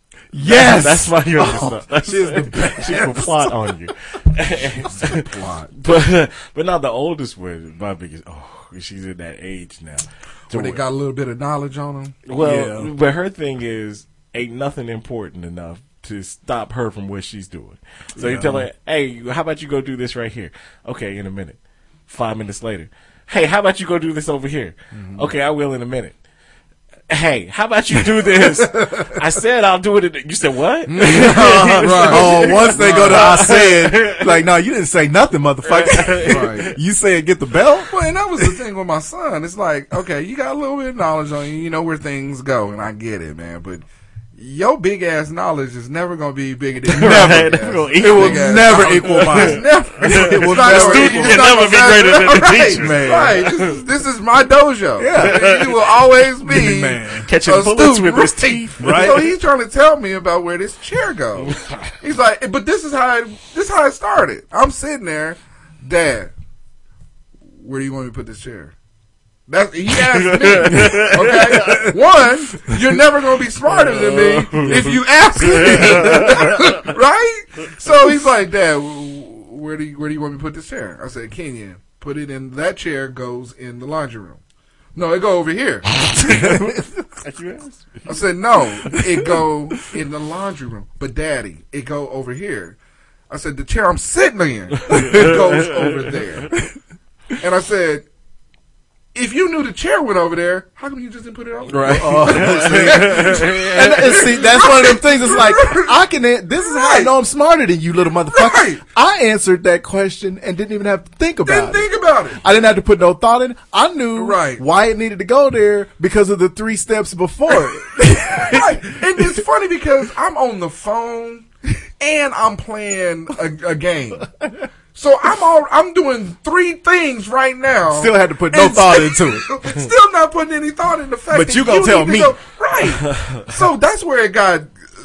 Yes! that's my youngest. Oh, daughter. That's- she is the best. She will plot on you. the plot. but uh, but not the oldest one. My biggest. Oh, she's at that age now. to Where they where- got a little bit of knowledge on them. well, but her thing is, ain't nothing important enough to stop her from what she's doing. So you Yeah. tell her, hey, how about you go do this right here? Okay, in a minute. Five minutes later. Hey, how about you go do this over here? Mm-hmm. Okay, I will in a minute. Hey, how about you do this? I said I'll do it. In you said what? Oh, once they go to I said, like, no, you didn't say nothing, motherfucker. Right. you said get the bell? Well, and that was the thing with my son. It's like, okay, you got a little bit of knowledge on you. You know where things go, and I get it, man. But your big ass knowledge is never going to be bigger than Right. big ass- It will big equal- ass never knowledge. equal mine. Never. It will It's not never gonna equal equal mine. mine. Never be greater than the Right, teacher's. Man. Right. This is, this is my dojo. Yeah. You will always be Man. Catching a bullets student, with his right? teeth, right? So he's trying to tell me about where this chair goes. He's like, but this is how it, this is how it started. I'm sitting there, Dad. Where do you want me to put this chair? That's he asked me. Okay, one, you're never gonna be smarter than me if you ask me, right? So he's like, Dad, wh- where do you, where do you want me to put this chair? I said, Kenya, put it in that chair. Goes in the laundry room. No, it go over here. I said, no, it go in the laundry room. But daddy, it go over here. I said, the chair I'm sitting in, it goes over there. And I said, if you knew the chair went over there, how come you just didn't put it over? Right. Oh, see? and, and see, that's one of them things. It's like I can. an- This is how I know I'm smarter than you, little motherfucker. I answered that question and didn't even have to think about it. Think about it. I didn't have to put no thought in. I knew why it needed to go there because of the three steps before it. right. And it's funny because I'm on the phone and I'm playing a, a game. So I'm all I'm doing three things right now. Still had to put no And thought into it. Still not putting any thought in the fact. But that you gonna need tell to me. go- right? So that's where it got a